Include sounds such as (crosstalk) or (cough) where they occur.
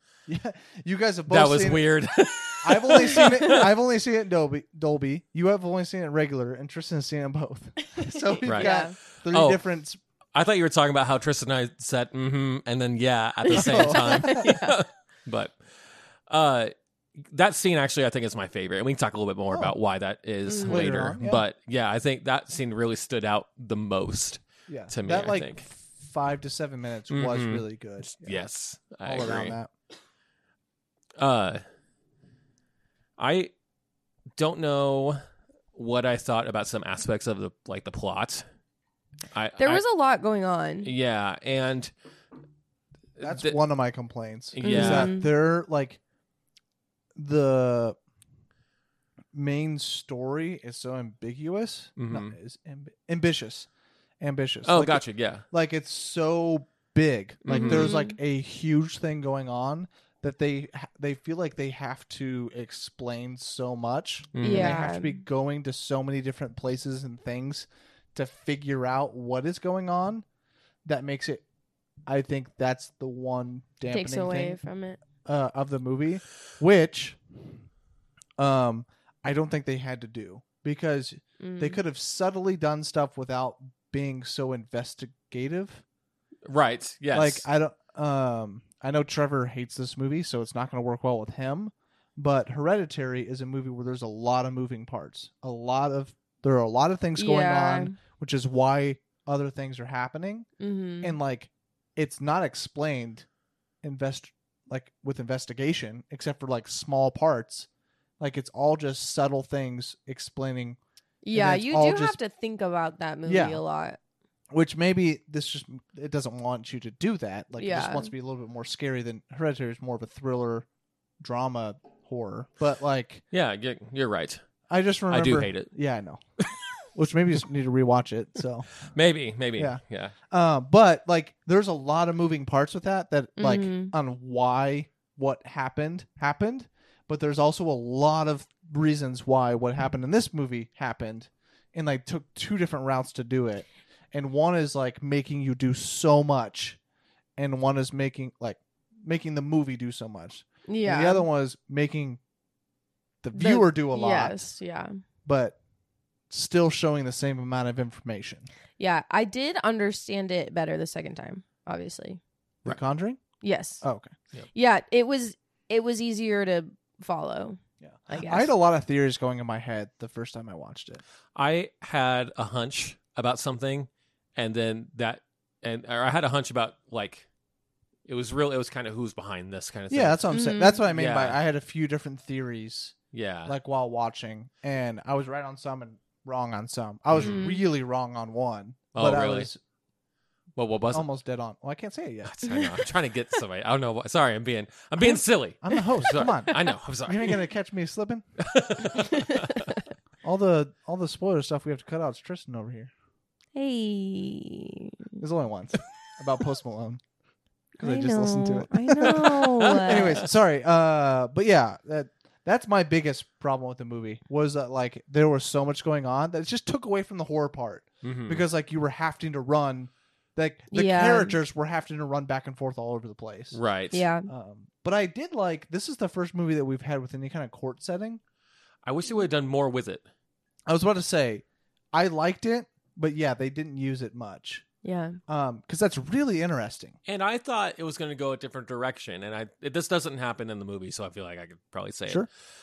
(laughs) yeah. You guys have both that was seen it. weird. (laughs) I've only seen it. I've only seen it in Dolby. Dolby. You have only seen it regular, and Tristan's seen it both. (laughs) So we've Right. got three Oh. different. I thought you were talking about how Tristan and I said mm-hmm and then yeah at (laughs) the same No. time. (laughs) But uh that scene actually I think is my favorite. And we can talk a little bit more Oh. about why that is Mhm. Later later. on, yeah. But yeah, I think that scene really stood out the most. Yeah, To me, that I like think. five to seven minutes was Mhm. really good. Yes. I all around agree. that. Uh I don't know what I thought about some aspects of the like the plot. I There I- was a lot going on. yeah, and That's the- one of my complaints. Is Yeah. that they're like the main story is so ambiguous. No, Mhm. is amb- ambitious, ambitious. Oh, Like, gotcha. Yeah. like it's so big like Mhm. there's Mm-hmm. like a huge thing going on that they they feel like they have to explain so much and Mhm. they Yeah. have to be going to so many different places and things to figure out what is going on that makes it i think that's the one dampening Takes away thing from it. uh, of the movie, which um I don't think they had to do because Mm. they could have subtly done stuff without being so investigative. Right. Yes. Like I don't um I know Trevor hates this movie, so it's not going to work well with him, but Hereditary is a movie where there's a lot of moving parts. A lot of there are a lot of things going on, which is why other things are happening Mhm. and like it's not explained invest like with investigation except for like small parts like it's all just subtle things explaining yeah, it's you all do have just- to think about that movie Yeah. a lot. which maybe this just it doesn't want you to do that like it just Yeah. wants to be a little bit more scary than hereditary is more of a thriller drama horror but like yeah, you- you're right. i just remember I do hate it. yeah i know (laughs) which maybe you just need to rewatch it so Maybe, maybe. Yeah. Yeah. Uh, but like, there's a lot of moving parts with that. That like Mhm. on why what happened happened, but there's also a lot of reasons why what happened in this movie happened, and like took two different routes to do it. And one is like making you do so much, and one is making like making the movie do so much. Yeah. And the other one is making the The- viewer do a lot, Yes. Yeah. but still showing the same amount of information. Yeah. I did understand it better the second time, obviously. The Right. Conjuring. Yes. Oh, okay. Yeah. It was it was easier to (laughs) follow. Yeah. I guess. I had a lot of theories going in my head the first time I watched it. I had a hunch about something, and then that, and or I had a hunch about like, it was real. It was kind of who's behind this kind of thing. Yeah, that's what I'm saying. Mhm. That's what I mean by Yeah. I had a few different theories yeah, like while watching, and I was right on some and wrong on some. I was Mhm. really wrong on one, Oh, but I really? was well, what was it? almost dead on. Well, I can't say it (laughs) yet. I know, I'm trying to get somebody. I don't know. What, sorry, I'm being I'm being silly. I'm the host. Sorry. Come on, I know. I'm (laughs) you sorry. ain't gonna catch me slipping. (laughs) All the all the spoiler stuff we have to cut out is Tristan over here. Hey. There's only (laughs) once about Post Malone because I I, just listened to know, it. I know. (laughs) Anyways, sorry. Uh, but yeah, that that's my biggest problem with the movie was that like there was so much going on that it just took away from the horror part. Mhm. because like you were having to run like the Yeah. characters were having to run back and forth all over the place right. yeah. um, but i did like this is the first movie that we've had with any kind of court setting I wish they would have done more with it. i was about to say i liked it but yeah they didn't use it much Yeah. because that's really interesting And I thought it was going to go a different direction, and I it, this doesn't happen in the movie, so I feel like I could probably say Sure. it.